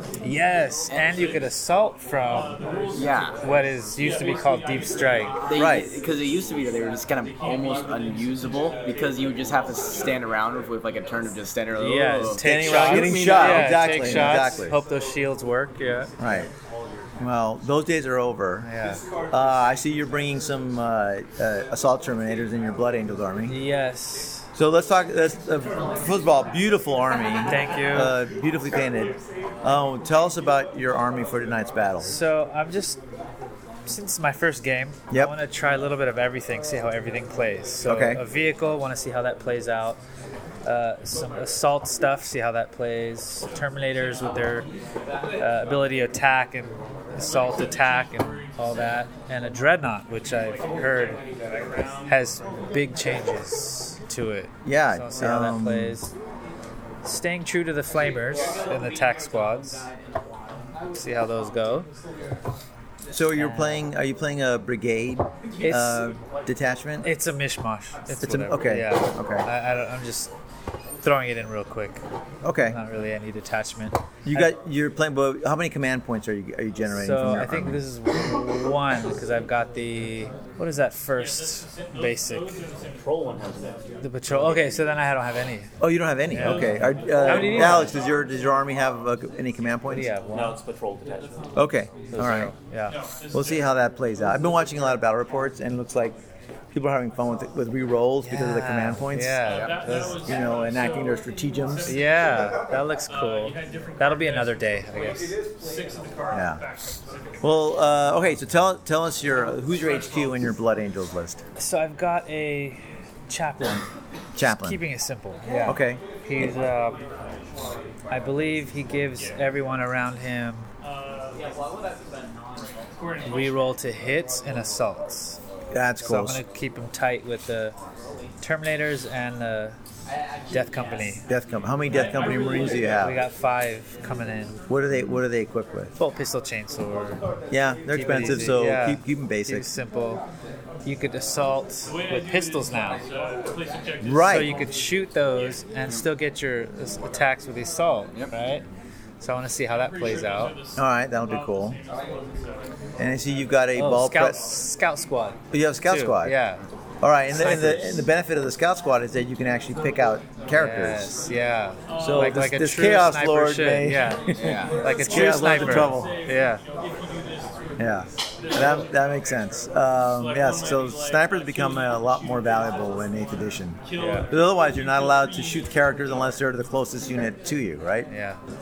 Yes, and you could assault from Yeah. what is used to be called deep strike. They, Right. Because it used to be that they were just kind of almost unusable because you would just have to stand around with, with like a turn of just standing. Like, Yes, "Whoa." take Standing around shots. getting shot, Yeah, exactly, take shots. exactly. Hope those shields work. Yeah. Right. Well, those days are over. Yeah. Uh, I see you're bringing some uh, uh, assault terminators in your Blood Angels army. Yes. So let's talk. Let's, uh, first of all, beautiful army. Thank you. Uh, beautifully painted. Oh, tell us about your army for tonight's battle. So I'm just since my first game, Yep. I want to try a little bit of everything, see how everything plays. So Okay. a vehicle, want to see how that plays out. Uh, some assault stuff, see how that plays. Terminators with their uh, ability to attack and assault attack and all that, and a dreadnought, which I've heard has big changes to it. Yeah, so I'll see how that um, plays. Staying true to the flamers and the attack squads. See how those go. So Uh, you're playing? Are you playing a brigade uh, detachment? It's a mishmash. It's, It's a- whatever. okay, Yeah. okay. I, I don't, I'm just throwing it in real quick. okay. Not really any detachment. You I- got you're playing. But how many command points are you are you generating? So from your I think army? this is one because I've got the what is that first basic the patrol. Okay, so then I don't have any. Oh, you don't have any. Yeah. Okay. Are, How uh, many do you Alex, does your does your army have uh, any command points? Yeah, one. No, it's patrol detachment. Okay. All right. Yeah. We'll see how that plays out. I've been watching a lot of battle reports, and it looks like people are having fun with with re-rolls because of the command points. Yeah. Those- You know, enacting their stratagems. yeah, that looks cool. That'll be another day, I guess. Yeah. Well, uh, okay. So tell tell us your uh, who's your HQ in your Blood Angels list? So I've got a chaplain. Chaplain. Keeping it simple. Yeah. okay. He's, uh, I believe he gives everyone around him reroll to hits and assaults. That's So I'm cool. going to keep him tight with the Terminators and the Death Company. Death Company. How many Death Company Marines do you We have? got five coming in. What are they What are they equipped with? Bolt pistol chainsaw. Yeah, they're Keep it expensive, easy. so Yeah. keep keep them Keep it basic. simple. You could assault with pistols now. Right. So you could shoot those and still get your s- attacks with the assault, right? So I want to see how that plays out. All right, that'll be cool. And I see you've got a Oh, ball scout, press. scout squad. You have Scout too. Squad. Yeah. All right, and the, and, the, Snipers. and the benefit of the Scout Squad is that you can actually pick out characters. Yes. Yeah. So like, this- like a this true Chaos sniper Lord should. may- Yeah. Yeah. Like a This true Chaos Lord's sniper. in trouble. Yeah. Yeah, that, that makes sense. Um, yes, so snipers become a lot more valuable in 8th edition. Yeah. But otherwise, you're not allowed to shoot characters unless they're the closest unit to you, right? Yeah.